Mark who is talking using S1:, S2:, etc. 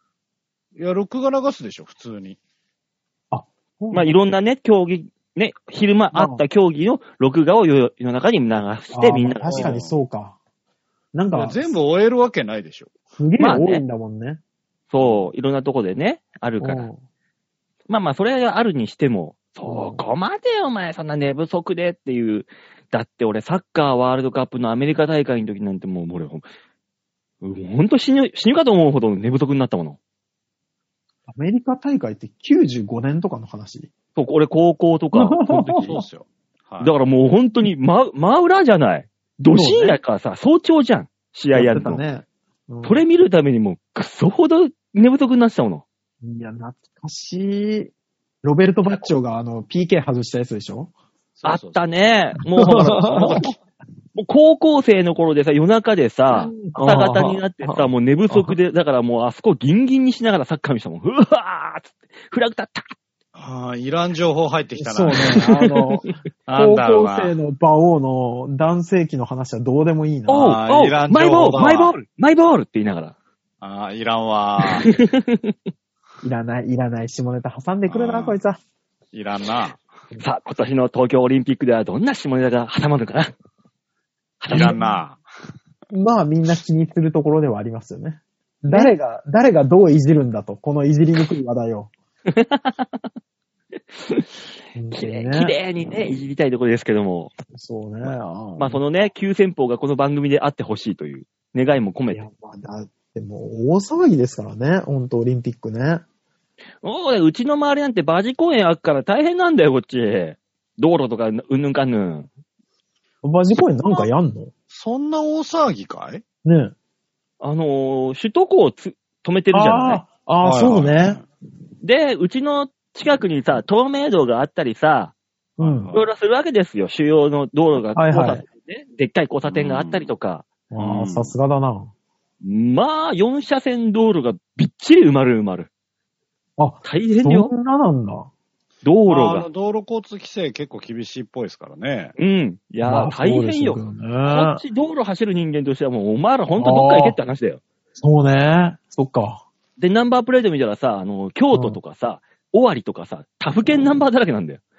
S1: いや、録画流すでしょ、普通に。
S2: まあ、いろんなね、競技、ね、昼間あった競技の録画を夜夜中に流して、みんな
S3: あーまあ
S2: が。
S3: 確かにそうか。なん
S1: いや
S3: か、
S1: 全部終えるわけないでしょ。
S3: すげえ
S2: まあね
S3: 多いんだもんね。
S2: そう、いろんなとこでね、あるから。
S3: うん
S2: まあまあ、それがあるにしても、そこまでお前、そんな寝不足でっていう。だって俺、サッカーワールドカップのアメリカ大会の時なんてもう、俺、ほんほんと死ぬ、 死ぬかと思うほど寝不足になったもの。
S3: アメリカ大会って95年とかの話。
S2: そう、俺、高校とか、その
S1: そう
S2: 時
S1: っ。すよ。はい
S2: だからもう本当に、ま、真裏じゃない。ど深夜からさ、早朝じゃん。試合やる
S3: ってた
S2: の。
S3: ね。うん
S2: それ見るためにもう、くそほど寝不足になってたもの。
S3: いや、懐かしい。ロベルト・バッチョがあの、PK 外したやつでしょ
S1: そう
S2: あ
S1: そうそう
S2: ったね。もうほら、もうもう高校生の頃でさ、夜中でさ、朝方になってさ、もう寝不足で、だからもうあそこギンギンにしながらサッカー見 したもん。うわーっつって、フラグ立った
S1: ああ、いらん情報入ってきたな。
S3: そうね。あの、
S1: なんだろう
S3: 高校
S1: な
S3: 生の馬王の男性器の話はどうでもいいな。
S2: おう
S1: あー
S2: おう
S1: いらん情報
S2: マイボー
S1: だ
S2: ル
S1: わ
S2: マイボールマイボールって言いながら。
S1: ああ、いらんわ。
S3: いらない、いらない、下ネタ挟んでくる
S1: あ
S3: な、
S1: ー
S3: こいつは。
S1: いらんな。
S2: さあ、今年の東京オリンピックではどんな下ネタが挟まるのかない
S1: らんな。
S3: まあみんな気にするところではありますよね。誰が、誰がどういじるんだと、このいじりにくい話題 を。
S2: 綺麗
S3: 本当
S2: 綺
S3: にね。
S2: 麗にね、いじりたいところですけども。
S3: そうね。
S2: まあそのね、急先鋒がこの番組であってほしいという願いも込め
S3: いや
S2: て。、
S3: まあだってもう大騒ぎですからね、本当オリンピックね。
S2: おう、うちの周りなんてバジ公園開くから大変なんだよ、こっち。道路とかうんぬんかんぬん。
S3: バジ公園なんかやんの
S1: そんな大騒ぎかい
S3: ねえ。
S2: あのー首都高をつ止めてるじゃない
S3: あーあー、そうね。。
S2: で、うちの近くにさ、透明度があったりさ、
S3: う
S1: は
S3: ん
S2: い。ろいろするわけですよ。主要の道路が、
S3: はいはい
S2: 交差点ねでっかい交差点があったりとか。
S3: あ
S1: う
S3: あ、
S1: ん
S3: さすがだな。
S2: まあ、4車線道路がびっちり埋まる埋まる。
S3: あ、
S2: 大変よ。
S3: そんななんだ。
S2: 道
S1: 道
S2: 路
S1: 路
S2: が。
S1: 道路交通規制結構厳しいっぽいですからね。
S2: うん。いやー、
S3: まあ
S2: 大変よ。
S3: そうでしょうけど
S2: こ
S3: ね
S2: っち道路走る人間としてはもう、お前らほんとどっか行けって話だよ。
S3: そうね。そっか。
S2: で、ナンバープレート見たらさ、あの、京都とかさ、尾張とかさ、他府県ナンバーだらけなんだよ。